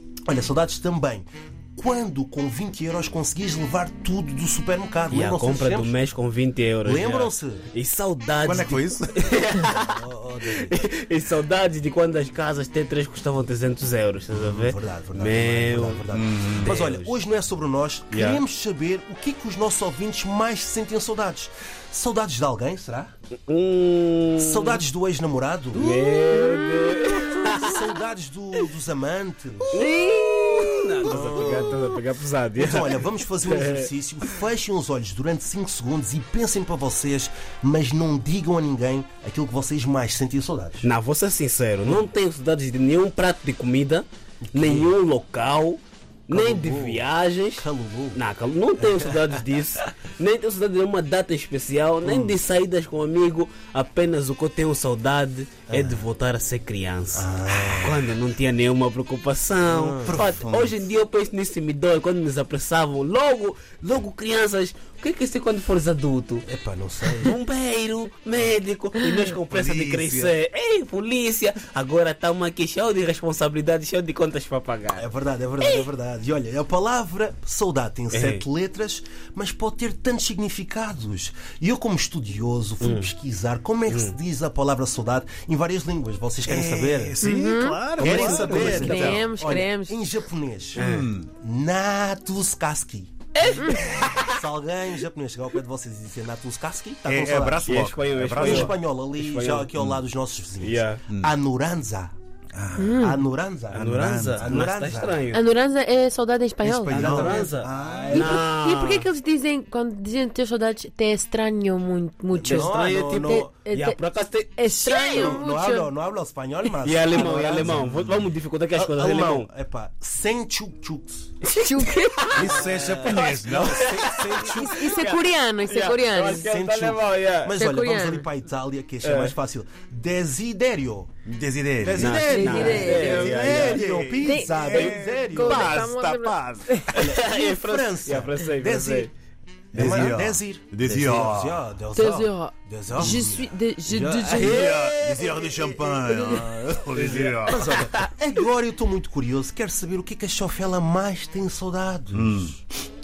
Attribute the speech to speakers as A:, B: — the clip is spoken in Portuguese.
A: Olha, saudades também. Quando com 20 euros conseguias levar tudo do supermercado?
B: E a
A: Lembram-se dos
B: compra do
A: tempos?
B: mês com 20 euros. yeah.
A: Lembram-se?
B: E saudades.
C: Quando é que foi isso?
A: Oh, oh, Deus.
B: de... e saudades de quando as casas T3 custavam 300 euros. Estás a ver?
A: Hum, É Verdade, verdade.
B: Meu.
A: verdade, verdade. Mas olha, hoje não é sobre nós.
B: Yeah.
A: Queremos saber o que é que os nossos ouvintes mais sentem saudades. Saudades de alguém, será?
B: Hum,
A: Saudades do ex-namorado?
C: Hum.
B: Meu Deus.
A: Saudades do- dos amantes?
B: Não, Estás a pegar, estás a pegar pesado. yeah.
A: Então, olha, vamos fazer um exercício. Fechem os olhos durante 5 segundos e pensem para vocês, mas não digam a ninguém aquilo que vocês mais sentem saudades.
B: Não, vou ser sincero, não tenho saudades de nenhum prato de comida, nenhum local, nem de viagens.
A: Calulu.
B: Não, cal- não tenho saudades disso, nem tenho saudade de uma data especial, nem de saídas com amigo. Apenas o que eu tenho saudade é de voltar a ser criança. Quando eu não tinha nenhuma preocupação. Pá, hoje em dia eu penso nisso e me dói quando nos apressavam. Logo, logo crianças, o que é que isso é quando fores adulto?
A: Epá, não sei.
B: Bombeiro, médico, e nós com pressa de crescer. Ei, polícia! Agora estamos aqui cheio de responsabilidade, cheio de contas para pagar.
A: É verdade, é verdade, é verdade. E olha, a palavra saudade tem sete letras, mas pode ter tantos significados. E eu, como estudioso, fui pesquisar como é que se diz a palavra saudade em várias línguas. Vocês querem saber?
C: Sim,
A: Uhum.
C: claro. É,
A: Querem
C: claro.
A: saber? Então,
D: Queremos,
A: olha,
D: queremos.
A: Em japonês, Natuskaski. Se alguém em japonês chegar ao pé de vocês e dizer Natuskaski, está com
C: É, é
A: saudades.
C: abraço
B: E é
C: logo.
B: espanhol, é
C: é
A: Em
C: abraço
B: espanhol.
C: logo.
A: espanhol, ali, já aqui ao lado dos nossos vizinhos.
B: Yeah.
A: Anuranza. Anuranza.
B: Anuranza, Anuranza.
A: Anuranza.
B: está tá estranho.
D: Anuranza é saudade em espanhol?
A: Em espanhol.
B: Anuranza.
A: Ah,
D: E por que que eles dizem, quando dizem ter saudades, te estranho muito, muito?
B: É estranho,
A: Não,
B: tipo.
A: não, não.
B: e a- por acaso tem-
D: É estranho
A: No
D: muito.
A: hablo, no hablo espanhol, mas.
B: E é alemão, e
A: Anuranza.
B: alemão. Vou- Vamos dificultar aqui as coisas.
A: Ah, Alemão,
B: Alemão.
A: epá, sem tchuk-tchuks.
C: Isso é japonês, não?
D: Isso é coreano, isso é coreano.
B: Yeah, eu acho que é
A: Sente-se-
B: alemão, yeah.
A: Mas
D: Isso é
A: olha, vamos
D: coreano.
A: ali para a Itália, que este é mais fácil. Desiderio.
C: Desidério.
A: Desiderio.
D: não,
B: É,
A: Desiderio. Pizza,
D: Tem- é
A: desiderio.
D: Pá, Basta,
C: paz.
A: E em França?
B: Yeah, francês,
A: Desir.
B: francês.
A: Desir.
C: Desir.
A: Desir.
C: Desir.
A: Desir.
D: Désir.
A: Désir.
D: Je suis de... Je, de, je,
C: Desejo de champanhe. Desejo.
A: Mas olha, agora Ah, é, eu estou muito curioso. Quero saber o que é que a Chofela mais tem saudades.